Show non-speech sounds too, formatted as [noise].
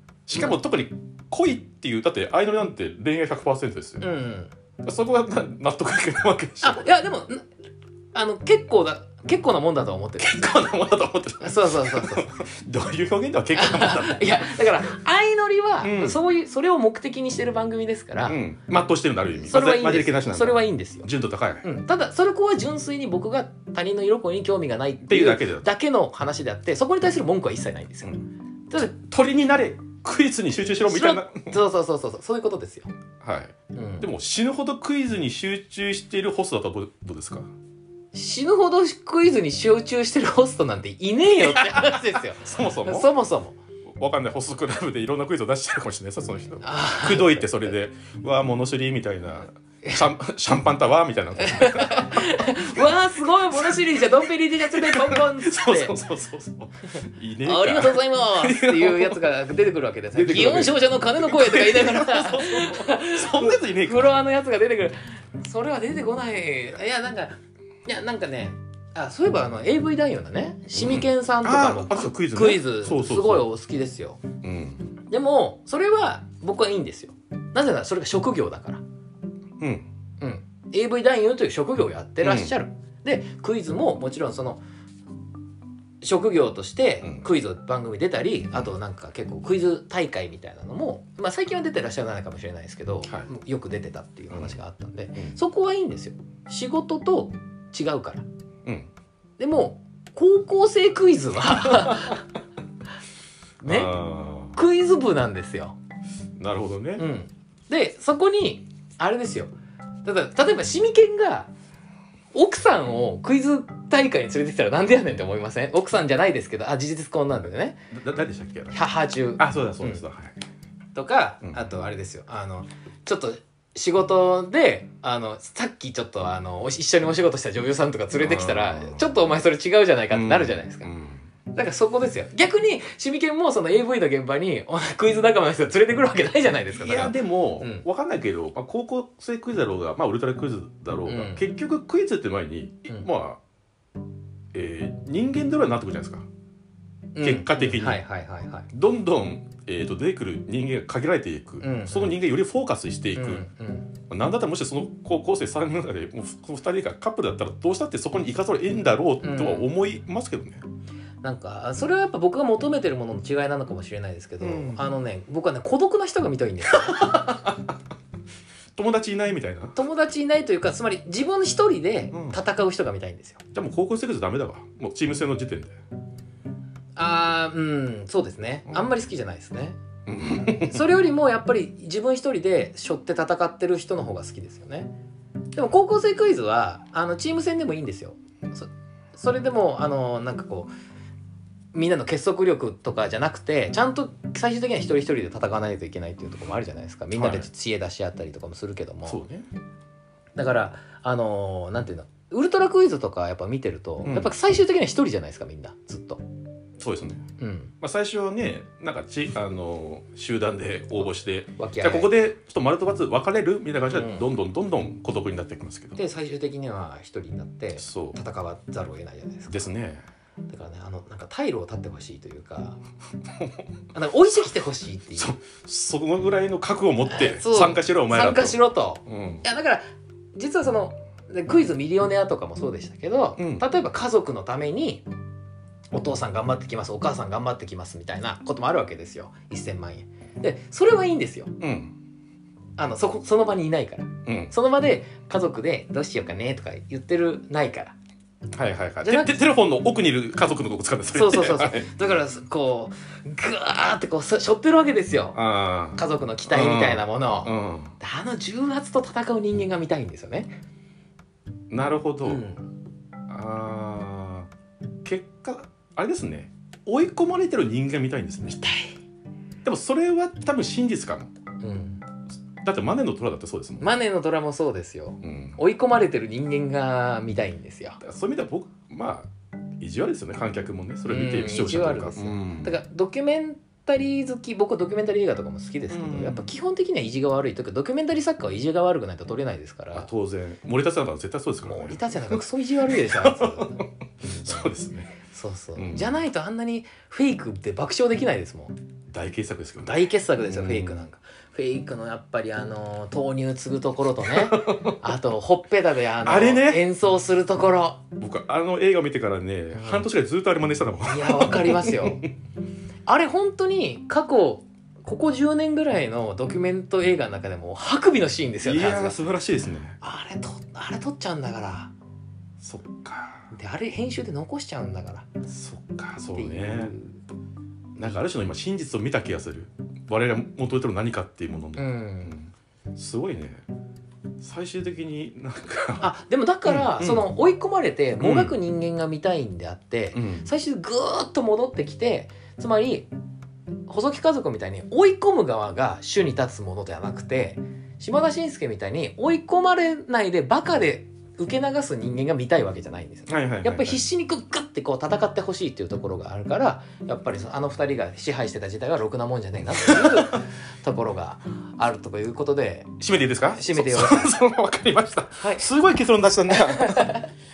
しかも特に恋っていうだってアイドルなんて恋愛100%ですよう、んそこがな納得いかないわけでしょあいやでもんあの結構だ結構なもんだとは思ってる結構なものだと思ってたそうそうそうそうどういう表現では結構なものだっいやだから相乗りは、うんそういうそれを目的にしてる番組ですから、た、うん、全うしてるのある意味それはいいん混ぜでる気なしすなよんだそれはいいんですよ純度高い、うん、ただそれこは純粋に僕が他人の色恋に興味がないっってていいうだうけでだとだけの話であってそこに対する文句は一切ないんですよ、うただ鳥になれクイズに集中しろみたいなそうそうそうそうそうそういうことですよ、はうん、いでも死ぬほどクイズに集中しているホストだとどうどうですか死ぬほどクイズに集中してるホストなんていねえよって話ですよそもそもそもそもわかんないホストクラブでいろんなクイズを出してるかもしれないさその人あくどいってそれで「わあ物知り」みたいな「シャンシャンパンタワー」みたいなーわあすごい物知りじゃドンペリ T シャツでコンコンっつってそうそうそうそうそういいねえかありがとうございますっていうやつが出てくるわけですね。出てく祇るわけ園少女の鐘の声とか言いながらさ、そんなやついねえかフロアのやつが出てくる。それは出てこない。いや、なんか、いや、なんかね、あ、そういえばあの AV 男優のね、シミケンさんとかもあーあそうクイズねクイズ、すそうそうそうごいお好きですよ。うんでも、それは僕はいいんですよ。なぜならそれが職業だから。うんうん。AV 男優という職業をやってらっしゃる。で、クイズももちろんその、職業としてうんクイズ番組出たり、あとなんか結構クイズ大会みたいなのも、まあ、最近は出てらっしゃらないかもしれないですけど、はよく出てたっていう話があったんで、んそこはいいんですよ仕事と違うからうんでも高校生クイズは [laughs] ねあクイズ部なんですよ、ーなるほどね、うん、でそこにあれですよただ例えばシミケンが奥さんをクイズ大会に連れてきたらなんでやねんって思いません奥さんじゃないですけどあ事実婚なんでねだ誰でしたっけ母中あそうだそうですだ、はいとか、うんあとあれですよあのちょっと仕事であのさっきちょっとあのお一緒にお仕事した女優さんとか連れてきたらうんちょっとお前それ違うじゃないかってなるじゃないですか、うんだからそこですよ逆にシミケンもその AV の現場におクイズ仲間の人連れてくるわけないじゃないですかいだかやらでも、うんわかんないけど、まあ、高校生クイズだろうが、まあ、ウルトラクイズだろうが、うん結局クイズって前に、うんまあ、えー人間ドラになってくるじゃないですかうん結果的にはいはいはいはいどんどん、えー、と出てくる人間が限られていく、うんその人間よりフォーカスしていく、うんうんなんだったらもしその高校生3人の中でもうその2人がカップルだったらどうしたってそこに行かざるを得んだろうとは思いますけどね、なんかそれはやっぱ僕が求めてるものの違いなのかもしれないですけど、うんあのね僕はね孤独な人が見たいんですよ友達いないみたいな友達いないというかつまり自分一人で戦う人が見たいんですよ、じゃあもう高校生クイズダメだわもうチーム戦の時点で、あーうんそうですねうんあんまり好きじゃないですねうんそれよりもやっぱり自分一人で背負って戦ってる人の方が好きですよねでも高校生クイズはあのチーム戦でもいいんですよそそれでもあのなんかこうみんなの結束力とかじゃなくてちゃんと最終的には一人一人で戦わないといけないっていうところもあるじゃないですかみんなではい知恵出し合ったりとかもするけども、そうねだからあのなんていうのウルトラクイズとかやっぱ見てると、うんやっぱ最終的には一人じゃないですかみんなずっと。そうですねうん、まあ、最初はねなんかちあの集団で応募してわきじあゃいあここでちょっと丸と×分かれるみたいな感じうでんどんどんどんどん孤独になっていきますけど、で最終的には一人になってそ戦わざるを得ないじゃないですうかですねだからねあのなんか退路を立ってほしいという [laughs] かあなんか置いてきてほしいっていうそうそのぐらいの覚悟を持ってそう参加しろお前ら参と加しろとうんいやだから実はそのでクイズミリオネアとかもそうでしたけど、うん例えば家族のためにお父さん頑張ってきますお母さん頑張ってきますみたいなこともあるわけですよ1,000万円。でそれはいいんですようんあのそこその場にいないからうんその場で家族で「どうしようかね」とか言ってるないからはいはいはいじゃなくテテレフォンの奥にいる家族のとこ使ってそれそうそうそうそうはいだからこうグワーってこうそ背負ってるわけですよあ家族の期待みたいなものを、あうんあの重圧と戦う人間が見たいんですよね。なるほど、うんあー結果あれですね追い込まれてる人間みたいんですね見たい、でもそれは多分真実かもうん、だってマネの虎だってそうですもん、マネのドラもそうですようん、追い込まれてる人間が見たいんですよだからそういう意味では僕まあ意地悪ですよね観客もねそれ見てうんる視聴者とい意う地悪か,、ですうよん、だからドキュメンタリー好き僕はドキュメンタリー映画とかも好きですけど、うんやっぱ基本的には意地が悪いというかドキュメンタリー作家は意地が悪くないと撮れないですからあ当然森田さんなんか絶対そうですからもうね板瀬なんかクソ意地悪いでしょあいつ [laughs] うんそうですねそうそう、うんじゃないとあんなにフェイクって爆笑できないですもん大傑作ですけどね大傑作ですよ、うんフェイクなんかフェイクのやっぱりあの豆乳継ぐとこ [laughs] ろとねあとほっぺたであのあれね演奏するところ僕あの映画を見てからね、ん半年ぐらいずっとあれ真似したのもんいやわかります [laughs] よあれ本当に過去ここ10年ぐらいのドキュメント映画の中でもハクビのシーンですよいねやーあ素晴らしいですねれとあれ撮っちゃうんだからそっかであれ編集で残しちゃうんだからっそっかそうていうねなんかある種の今真実を見た気がする我々が求めてる何かっていうものの、うんうんすごいね最終的になんか、あでもだから、うんその追い込まれてもがく人間が見たいんであって、うん、最終ぐーっと戻ってきてつまり細木家族みたいに追い込む側が主に立つものではなくて島田紳介みたいに追い込まれないでバカで受け流す人間が見たいわけじゃないんですよ。はいはいはいはいやっぱり必死にこうグッてこう戦ってほしいっていうところがあるからやっぱりそのあの二人が支配してた時代はろくなもんじゃねえなっていうところがあるということ [laughs] で、締めていいですか締めてよそ [laughs] そそうわかりましたはい、すごい結論出 [laughs] したね